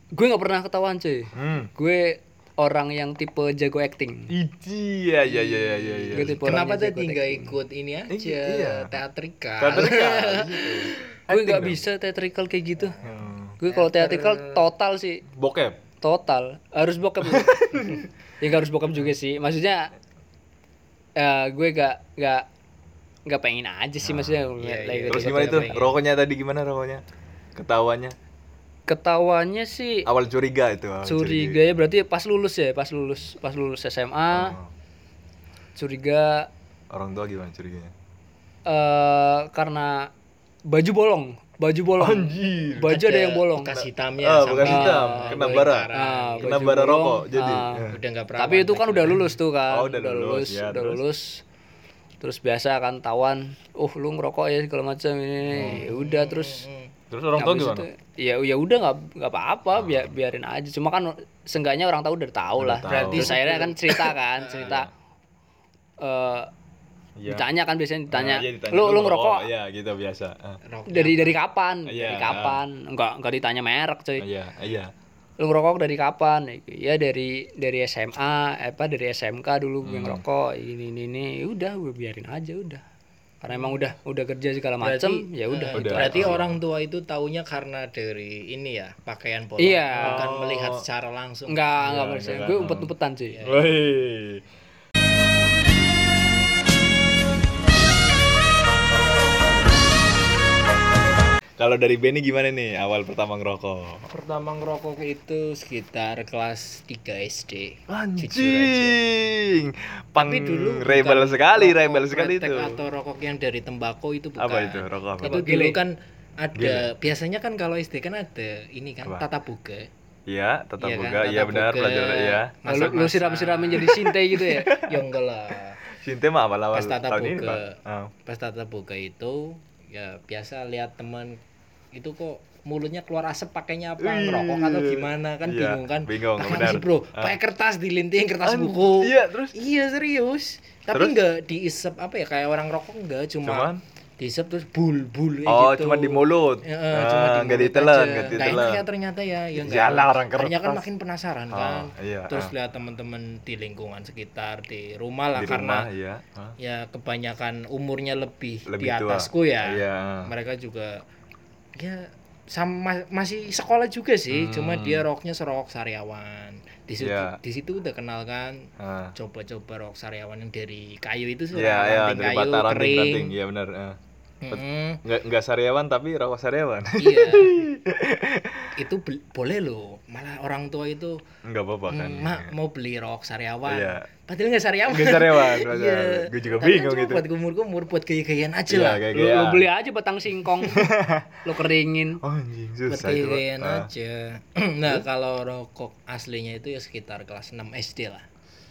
gue nggak pernah ketahuan cuy Hmm. gue orang yang tipe jago acting Iji, ya ya ya ya ya. ya. Gue tipe Hmm. Kenapa orangnya tadi jago nggak acting. ikut ini aja Iya, iya. teatrikal? Teatrikal. gue nggak bisa theatrical kayak gitu Hmm. gue kalau theatrical total sih Bokep. total harus bokep ya gak harus bokep juga sih maksudnya eh gue gak gak gak pengen aja sih maksudnya iya, lagi iya. Ah, Terus gitu. gimana itu? Rokoknya tadi gimana rokoknya? Ketawanya? ketahuannya sih awal curiga itu awal curiga ya berarti pas lulus ya pas lulus pas lulus SMA Oh. curiga orang tua gimana curiganya eh karena baju bolong baju bolong anjir baju ada yang bolong bekas hitamnya ah sama bekas hitam Ah, kena boleh bara parah. Ah, kena baju bara bolong. rokok jadi Ah. Eh. udah nggak perawan tapi itu kan lagi. udah lulus tuh kan Oh, udah lulus, ya, udah terus? lulus terus biasa kan tawan uh lu ngerokok ya segala macam Oh. ini Ya udah Hmm, terus terus orang tua habis gimana itu, ya ya udah nggak nggak Ah. apa-apa biar biarin aja cuma kan seenggaknya orang tahu udah tahu lah tahu. berarti terus akhirnya kan cerita kan cerita eh Iya. ditanya kan biasanya ditanya, Ah, iya, ditanya. lu lu ngerokok ya gitu biasa Ah, dari dari kapan Iya, dari kapan enggak enggak ditanya merek cuy iya iya lu ngerokok dari kapan ya dari dari SMA apa dari SMK dulu Hmm. gue ngerokok ini ini ini Ya udah gue biarin aja udah karena emang udah udah kerja segala macem ya udah Eh, Udah. berarti orang tua itu taunya karena dari ini ya pakaian pola Iya. bukan Oh. melihat secara langsung enggak enggak Iya, maksudnya enggak, gue enggak. umpet umpetan cuy Iya. Woi. Kalau dari Benny gimana nih awal pertama ngerokok? pertama ngerokok itu sekitar kelas 3 SD Anjing. Pang tapi dulu rebel bukan sekali, rokok rebel sekali kretek itu. atau rokok yang dari tembakau itu bukan Apa itu rokok apa? itu dulu kan ada biasanya kan kalau SD kan ada ini kan Apa? tata buka Iya, tetap Iya kan, boga. Iya tatap benar, muka. pelajaran ya. Nah, lu, lu Masak-masak. siram-siramin jadi sinte gitu ya ya enggak lah Sinte mah awal-awal Pas tatap tahun ini, muka. Pak. Ah. pas tata buka itu ya biasa lihat teman itu kok mulutnya keluar asap pakainya apa Wih. ngerokok atau gimana kan Iya, bingung kan bingung, Apaan benar. sih, bro Ah. pakai kertas dilinting kertas An- buku Iya, terus iya serius tapi Terus? enggak diisep apa ya kayak orang rokok enggak cuma cuman diisep terus bul bul kayak Oh, gitu. cuma di mulut. Heeh, cuma Ah, di Enggak mulut ditelan, enggak aja. Nggak enak ditelan. ya ternyata ya ya nggak Iyalah, enak. orang Akhirnya kan kertas. makin penasaran Ah, kan iya, terus ah. lihat teman-teman di lingkungan sekitar di rumah lah Di karena rumah, iya. Ah. ya kebanyakan umurnya lebih, di Lebih tua. atasku ya Iya. mereka juga ya sama masih sekolah juga sih cuma Hmm. dia roknya serok sariawan di situ Iya. di situ udah kenal kan Ah. coba-coba rok sariawan yang dari kayu itu sih Iya, orang iya, ranting dari kayu bata ranting, kering ranting. Iya benar. ah. Mm-mm. Nggak, nggak sariawan tapi rokok sariawan. iya itu bel- boleh loh malah orang tua itu Nggak apa-apa kan. "Mm, mak mau beli rok sariawan Iya. padahal nggak sariawan Nggak sariawan. iya Gue juga Tapi kan bingung cuma gitu. buat kumur-kumur buat gaya-gayaan aja Iya, lah kayak lu, lu gaya. beli aja batang singkong lu keringin Oh, anjing buat susah itu. gaya-gayaan Ah. aja nah kalau rokok aslinya itu ya sekitar kelas 6 SD lah